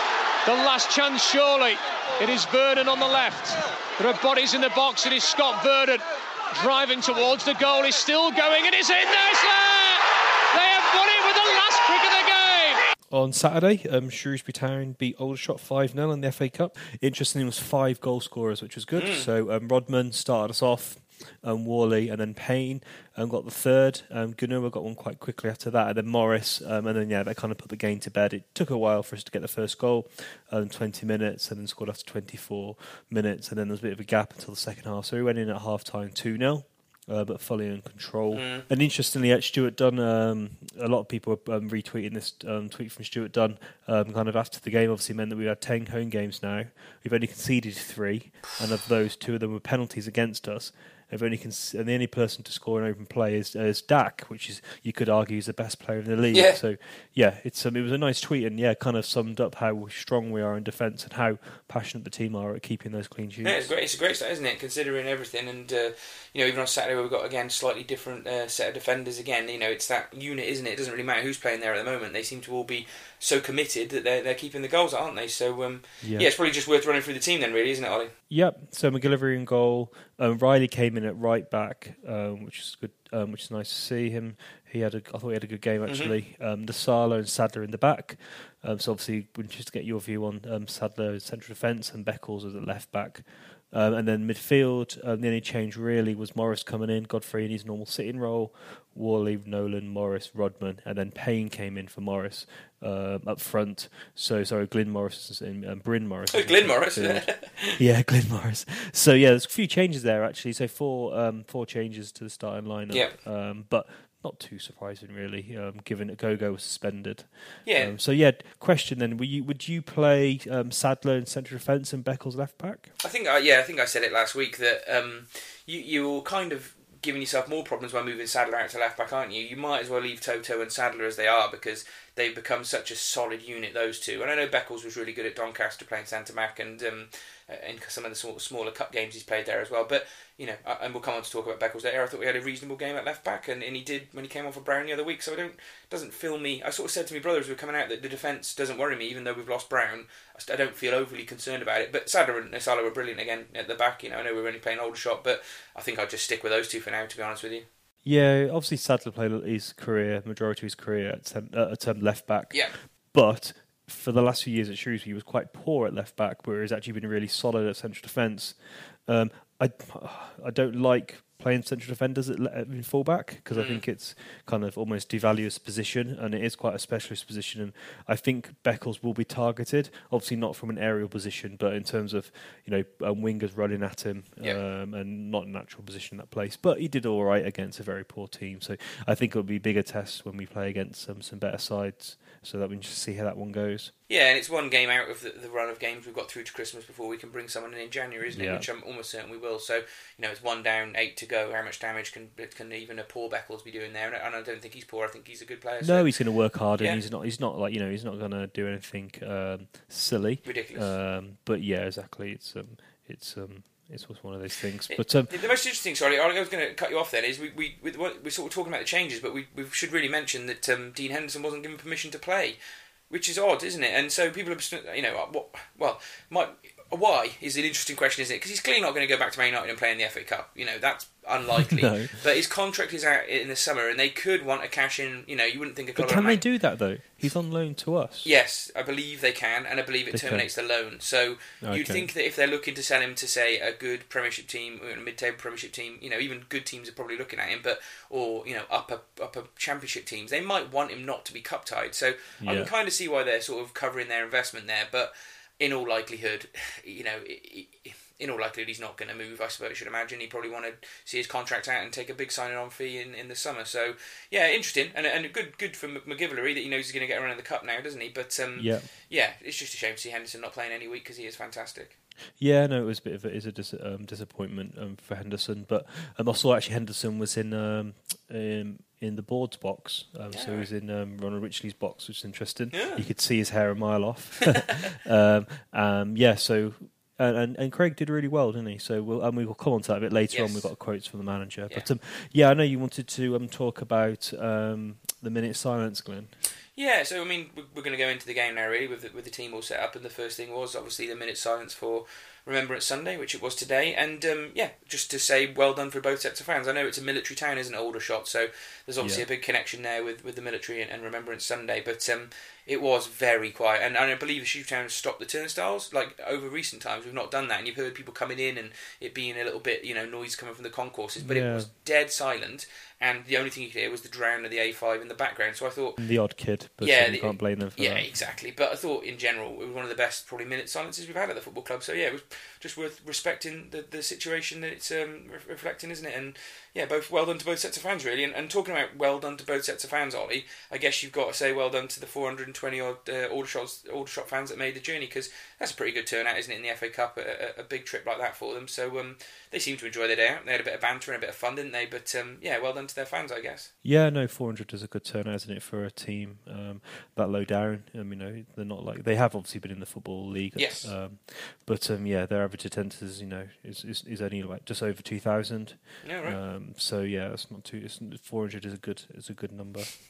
The last chance, surely. It is Vernon on the left. There are bodies in the box. It is Scott Vernon driving towards the goal. He's still going and it's in there. It's there. They have won it with the last kick of the game. On Saturday, um, Shrewsbury Town beat Aldershot 5 0 in the FA Cup. Interestingly, it was five goal scorers, which was good. So um, Rodman started us off, um, Whalley, and then Payne um, got the third. Um, Gnahoua got one quite quickly after that, and then Morris. Um, and then, yeah, that kind of put the game to bed. It took a while for us to get the first goal, um, 20 minutes, and then scored after 24 minutes. And then there was a bit of a gap until the second half. So we went in at half time 2 0 uh, but fully in control. And interestingly, at Stuart Dunn, um, a lot of people are um, retweeting this um, tweet from Stuart Dunn, um, kind of after the game. Obviously, meant that we had ten home games now. We've only conceded three, and of those, two of them were penalties against us. We've only con- and the only person to score an open play is, is Dack, which is you could argue is the best player in the league. Yeah. So yeah, it's um, it was a nice tweet, and yeah, kind of summed up how strong we are in defence and how passionate the team are at keeping those clean sheets. Yeah, it's great. It's a great start, isn't it? Considering everything, and uh, you know, even on Saturday we've got again slightly different uh, set of defenders. Again, you know, it's that unit, isn't it? It doesn't really matter who's playing there at the moment. They seem to all be so committed that they're they're keeping the goals, aren't they? So um, yeah. it's probably just worth running through the team then, really, isn't it, Ollie? Yep. So MacGillivray in goal. Um, Riley came in at right back, um, which is good. Um, which is nice to see him. He had a, I thought he had a good game actually. Um, the Sala and Sadler in the back. Um, so obviously, we just to get your view on um, Sadler central defence and Beckles as a left back. Um, and then midfield, um, the only change really was Morris coming in, Godfrey in his normal sitting role, Whalley, Nolan, Morris, Rodman, and then Payne came in for Morris um, up front. So sorry, Glyn Morris is in, um, Bryn Morris. Oh, Glyn Morris. midfield. yeah, Glyn Morris. So yeah, there's a few changes there actually. So four um, four changes to the starting lineup. Yeah. Um, but not too surprising really, um, given that Gogo was suspended. Yeah. Um, so yeah, question then: Would you would you play um, Sadler in central defence and Beckles left back? I think, uh, yeah, I think I said it last week that um, you you're kind of giving yourself more problems by moving Sadler out to left back, aren't you? You might as well leave Toto and Sadler as they are because they've become such a solid unit, those two. And I know Beckles was really good at Doncaster playing centre back and um, uh, in some of the sort of smaller cup games he's played there as well. But you know, and we'll come on to talk about Beckles later. I thought we had a reasonable game at left back, and, and he did when he came on for Brown the other week. So I don't doesn't fill me. I sort of said to my brothers, we were coming out that the defence doesn't worry me, even though we've lost Brown. I don't feel overly concerned about it. But Sadler and Nsiala were brilliant again at the back. You know, I know we were only playing Aldershot, but I think I'll just stick with those two for now. To be honest with you. Yeah, obviously Sadler played his career, majority of his career at, tem- uh, at um, left back. Yeah. But for the last few years at Shrewsbury, he was quite poor at left back, where he's actually been really solid at central defence. Um, I I don't like playing central defenders at, in fullback because I think it's kind of almost devalues position, and it is quite a specialist position. And I think Beckles will be targeted, obviously not from an aerial position, but in terms of you know um, wingers running at him, Yeah. um, and not a natural position in that place. But he did all right against a very poor team, so I think it'll be bigger tests when we play against um, some better sides, so that we can just see how that one goes. Yeah, and it's one game out of the, the run of games we've got through to Christmas before we can bring someone in in January, isn't it? Yeah. Which I'm almost certain we will. So you know, it's one down, eight to go. How much damage can can even a poor Beckles be doing there? And I, and I don't think he's poor. I think he's a good player. No, so he's going to work hard, and Yeah. he's not. He's not like you know. He's not going to do anything um, silly. ridiculous. Um, but yeah, exactly. It's um, it's um, it's was one of those things. But um, the most interesting, sorry, I was going to cut you off. Then is we we we we're sort of talking about the changes, but we we should really mention that um, Dean Henderson wasn't given permission to play, which is odd, isn't it? And so people are, you know, what well, my why is an interesting question, isn't it? Because he's clearly not going to go back to Man United and play in the FA Cup. You know, that's unlikely. no. But his contract is out in the summer, and they could want a cash in. You know, you wouldn't think of. But can they do that though? He's on loan to us. Yes, I believe they can, and I believe it they terminates can. the loan. So okay. you'd think that if they're looking to sell him to say a good Premiership team, a mid-table Premiership team, you know, even good teams are probably looking at him, but or you know, upper upper Championship teams, they might want him not to be cup tied. So yeah. I can kind of see why they're sort of covering their investment there, but in all likelihood, you know, in all likelihood, he's not going to move. I suppose you should imagine he probably want to see his contract out and take a big signing on fee in, in the summer. So yeah, interesting and and good good for MacGillivray that he knows he's going to get around in the cup now, doesn't he? But um, yeah, yeah, it's just a shame to see Henderson not playing any week because he is fantastic. Yeah, no, it was a bit of a, is a dis- um, disappointment um, for Henderson, but um, I saw actually Henderson was in um, in, the board's box, um, yeah. so he was in um, Roland Wycherley's box, which is interesting. Yeah. You could see his hair a mile off. um, yeah, so and, and, and Craig did really well, didn't he? So we'll and we will come on to that a bit later yes. on. We've got quotes from the manager, yeah. but um, yeah, I know you wanted to um, talk about um, the minute silence, Glenn. Yeah, so I mean, we're going to go into the game now, really, with the, with the team all set up, and the first thing was obviously the minute silence for Remembrance Sunday, which it was today, and um, yeah, just to say well done for both sets of fans. I know it's a military town, isn't it, Aldershot? So there's obviously yeah. a big connection there with, with the military and, and Remembrance Sunday, but um, it was very quiet. And, and I believe the Shoetown stopped the turnstiles. Like over recent times, we've not done that, and you've heard people coming in and it being a little bit, you know, noise coming from the concourses, but yeah. it was dead silent. And the only thing you could hear was the drown of the A5 in the background. So I thought the odd kid, but yeah, you can't blame them for yeah, that. exactly. But I thought in general it was one of the best probably minute silences we've had at the football club. So yeah, it was just worth respecting the, the situation that it's um, re- reflecting, isn't it? And yeah, both well done to both sets of fans really. And, and talking about well done to both sets of fans, Ollie, I guess you've got to say well done to the 420 odd uh, Aldershot, Aldershot fans that made the journey because that's a pretty good turnout, isn't it, in the FA Cup? A, a, big trip like that for them. So um, they seem to enjoy their day out. They had a bit of banter and a bit of fun, didn't they? But um, yeah, well done to their fans, I guess. Yeah, no, 400 is a good turnout, isn't it, for a team um, that low down? Um, you know, they're not like they have obviously been in the football league. Yes. Um, but um, yeah, their average attendance, you know, is, is, is only like just over 2,000. Yeah, right. so yeah, it's not too. It's, 400 is a good is a good number.